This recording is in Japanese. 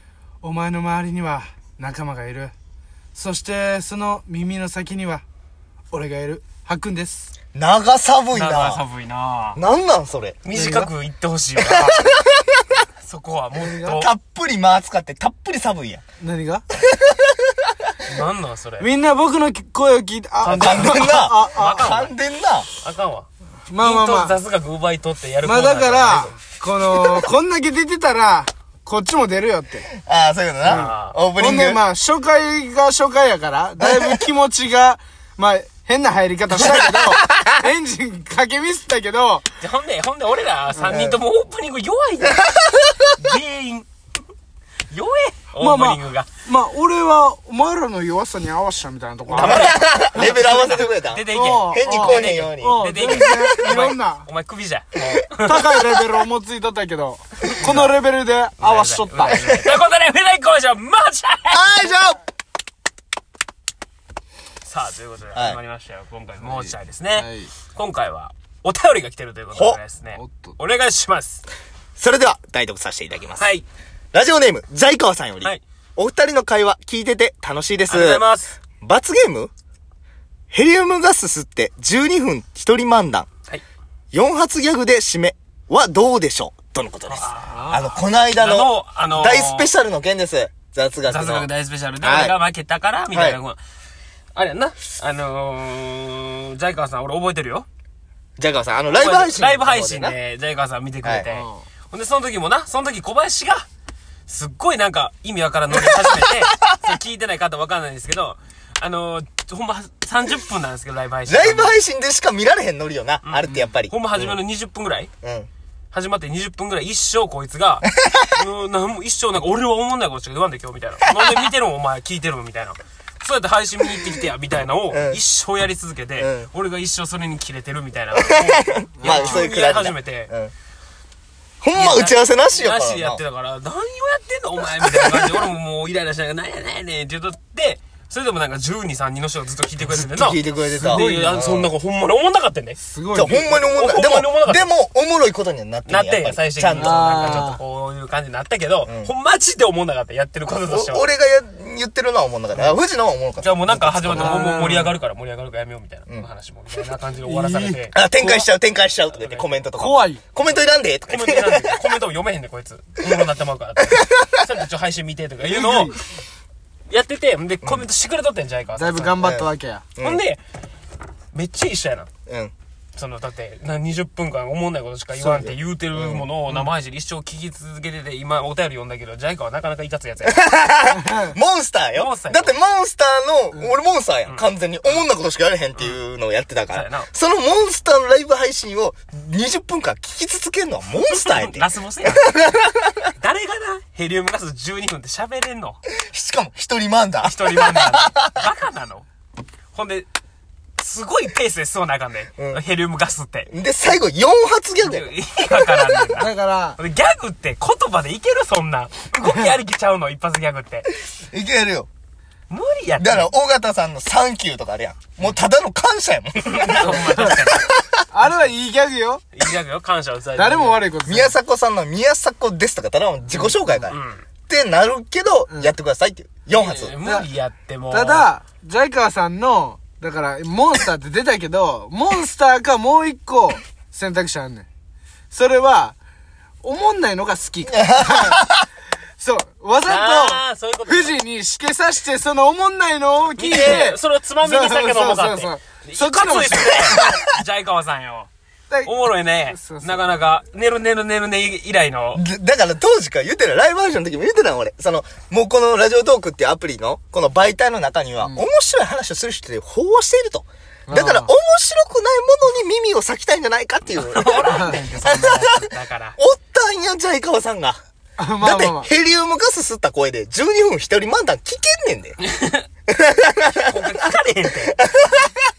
お前の周りには仲間がいるそしてその耳の先には俺がいるはっくんです長寒いなんかな。寒いななんなんそれ。短く言ってほ しいわそこはもっとたっぷり間使って、たっぷり寒いやん。何がなんなんそれみんな僕の声を聞いてあ噛んでんな。 ああ噛んでんな。あかんわまあまあまピンあと雑学奪い取ってやるまあだからこのこんだけ出てたらこっちも出るよってああ、そういうことな。うオープニほんングで。まあ初回が初回やからだいぶ気持ちがまあ変な入り方したけ どエンジンかけミスったけどじゃほんでほんで俺ら3人ともオープニング弱いんだ全員弱えまオあまーあプニングがまあ俺はお前らの弱さに合わせたみたいなとこあるレベル合わせてくれた。出ていけおう変に来えへんように。おう出てい全け然いろんなお前首じゃ高いレベルを持ついとったけどこのレベルで合わしとったということで船井工場マーチはい、じゃあさあということではい始まりましたよ今回もーチャーですいね今回はお便りが来てるということでですねほおっとお願いしますそれでは、代読させていただきます。はいラジオネーム、ジャイカワさんより。はいお二人の会話、聞いてて楽しいです。ありがとうございます罰ゲームヘリウムガス吸って12分一人漫談。はい4発ギャグで締めはどうでしょうとのことです。あの、この間あのの、あのー大スペシャルの件です。雑学の。雑学大スペシャルではい俺が負けたからみたいなはあれやんなあのージャイカワさん俺覚えてるよジャガーさん、あの、ライブ配信。ライブ配信。で、ジャイカーさん見てくれて。はいほんで、その時もな、その時小林が、すっごいなんか意味わからんのり始めて、 それ聞いてない方わかんないんですけど、あのー、ほんま30分なんですけど、ライブ配信。ライブ配信でしか見られへんノリよな。あれってやっぱり。ほんま始める20分ぐらい、うん。始まって20分ぐらい一生こい つが、うん、なんも一生なんか俺は思んないことしか言わんで今日みたいな。 なんで見てるのお前聞いてるのみたいな。そうやって配信見に行ってきてや、みたいなのをうん一生やり続けて、うん俺が一生それにキレてるみたいな。 まあ、そういうくらいだやり始めてうん。ほんま打ち合わせなしよ、なしでやってたから、何をやってんのお前みたいな感じで、俺ももうイライラしながら、なんやなんやねんって言っとって、それでもなんか12、3人の人がずっと聞いてくれててな。聞いてくれてた。で、あそんな子ほんまに思んなかったんだよ。すごいじゃあほねんまに思んない。でほんまに思わも、なかったでも、おもろいことにはなってんなやってんやや、っぱ最り終ち的ゃんにも。と。なんかちょっとこういう感じになったけど、ほんまマジで思んなかった。やってることとしておは。俺がや言ってるのは思んなかった。あ藤野は思んなかっじた。ゃあもうなんか始まって、うんもうもう盛り上がるから、盛り上がるからやめようみたいな。話も、みたいな感じで終わらされて。あ、展開しちゃう、展開しちゃうとか言ってコメントとか。怖い。コメントいらんでとかコメ言ンっトて。なんで、コメントも読めへんねこいつ。おもろなってまうからって。それでちょ、配信見てとかいうのを、やってて、で、コメントしてくれとってんじゃないか。だいぶ頑張ったわけやほんで、めっちゃ一緒やな。 うん。その、だって、な20分間思んないことしか言わんって言うてるものを生配信で一生聞き続けてて、今お便り読んだけど、ジャイカはなかなかいかつやつや。モンスターよ。モンスターだよってモンスターの、俺モンスターやん。完全に。思んなことしかやれへんっていうのをやってたかそうやなら。そのモンスターのライブ配信を20分間聞き続けるのはモンスターやでラ。ス ボスやん。誰がな、ヘリウムガス12分って喋れんのしかも、一人漫談。一人漫談で。バカなのほんで、すごいペースでそうなあかんね、うんヘリウムガスって。で、最後4発ギャグやろ意味わからんねんな。だからほんでギャグって言葉でいけるそんな。動きありきちゃうの、一発ギャグって。いけるよ。無理やって。だから、尾形さんのサンキューとかあるやん。もうただの感謝やもん。ほんま確かあれはいいギャグよに。いいギャグよ、感謝を伝えて。誰も悪いことする宮迫さんの宮迫ですとか、ただの自己紹介から。んってなるけど、やってくださいっていう。4発。えー無理やってもうただ、ジャイカワさんの、だから、モンスターって出たけど、 モンスターかもう一個選択肢あんねん。それは、思んないのが好 き。そう、わあーざ、そういうこととね富士にしけさして、その思んないのを聞い見てて、それをつまみにしたけどもかってそうそうそうそそううかそっちのつ方でがすねジャイカワさんよだおもろいねそうそうなかなか「ねるねるねるね」以来のだだから当時から言ってたよライブ配信の時も言ってたの俺。その、もうこのラジオトークっていうアプリの、この媒体の中には、面白い話をする人って飽和していると。だからあー面白くないものに耳を割きたいんじゃないかっていう。おっおらんねんってそんなやつ だからたんや、ジャイカワさんが。あまあまだっあてまあ、。ヘリウムガス吸った声で12分一人漫談聞けんねんで。他聞かれへんて